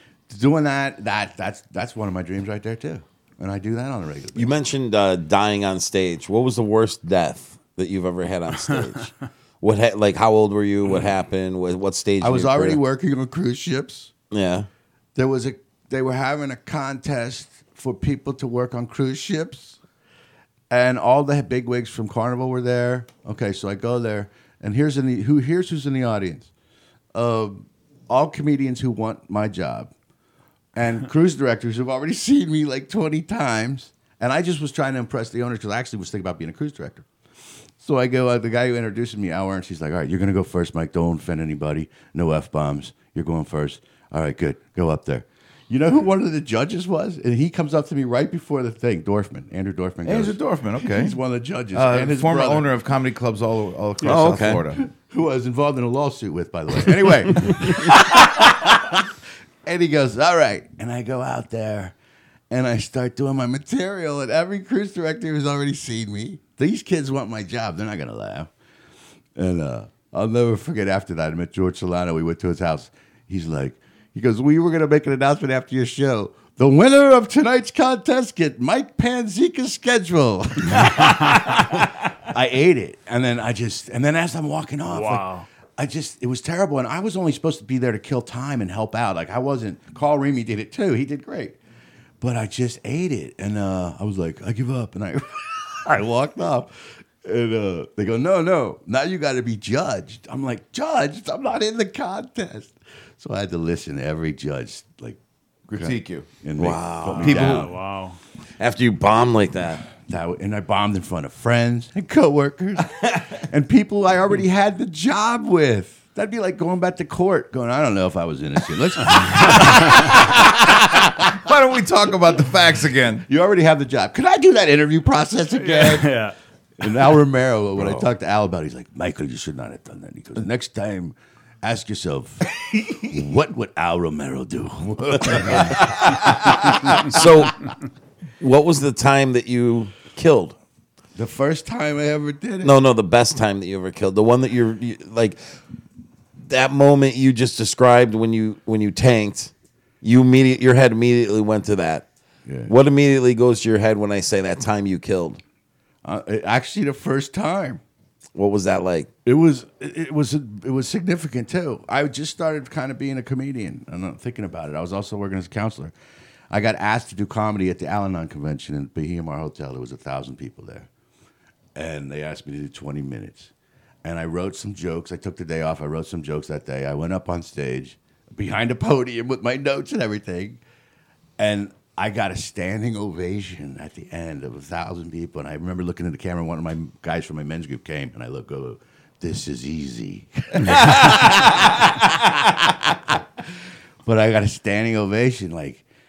go. doing that that that's that's one of my dreams right there too, and I do that on a regular. You mentioned uh, dying on stage. What was the worst death that you've ever had on stage? what ha- like how old were you? What happened? What, what stage? Mm. I in was your already career? working on cruise ships. Yeah. There was a they were having a contest for people to work on cruise ships, and all the big wigs from Carnival were there. Okay, so I go there, and here's in the who here's who's in the audience, Um all comedians who want my job, and cruise directors who've already seen me like twenty times, and I just was trying to impress the owners because I actually was thinking about being a cruise director. So I go, uh, the guy who introduced me, Al Ernst, he's like, all right, you're going to go first, Mike. Don't offend anybody. No F bombs. You're going first. All right, good. Go up there. You know who one of the judges was? And he comes up to me right before the thing, Dorfman, Andrew Dorfman. Goes, Andrew Dorfman, okay. He's one of the judges. Uh, and his former brother, owner of comedy clubs all, all across Oh, South okay. Florida. Who I was involved in a lawsuit with, by the way. Anyway. and he goes, all right. And I go out there and I start doing my material, and every cruise director has already seen me. These kids want my job. They're not going to laugh. And uh, I'll never forget after that. I met George Solano. We went to his house. He's like, he goes, We were going to make an announcement after your show. The winner of tonight's contest get Mike Panzica's schedule. I ate it. And then I just, and then as I'm walking off, like, Wow. I just, it was terrible. And I was only supposed to be there to kill time and help out. Like I wasn't, Carl Remy did it too. He did great. But I just ate it. And uh, I was like, I give up. And I, I walked off. And uh, they go, no, no, now you got to be judged. I'm like, judged? I'm not in the contest. So I had to listen to every judge, like, Critique you. and wow. People people. who- Wow. After you bomb like that. That, and I bombed in front of friends and coworkers and people I already had the job with. That'd be like going back to court, going, I don't know if I was innocent. Let's, Why don't we talk about the facts again? you already have the job. Could I do that interview process again? Yeah. And Al Romero, when I talked to Al about it, he's like, Michael, you should not have done that. He goes, next time, ask yourself, what would Al Romero do? So, what was the time that you killed? the first time I ever did it. No, no, the best time that you ever killed. The one that you're you, like that moment you just described when you when you tanked, you immediate your head immediately went to that. Yeah. What immediately goes to your head when I say that time you killed? Uh, actually, the first time. What was that like? It was it it was it was significant too. I just started kind of being a comedian and I'm thinking about it. I was also working as a counselor. I got asked to do comedy at the Al-Anon convention in Bahama Hotel. There was a thousand people there, and they asked me to do twenty minutes. And I wrote some jokes. I took the day off. I wrote some jokes that day. I went up on stage behind a podium with my notes and everything, and I got a standing ovation at the end of a thousand people. And I remember looking at the camera. One of my guys from my men's group came, and I look go this is easy. but I got a standing ovation, like,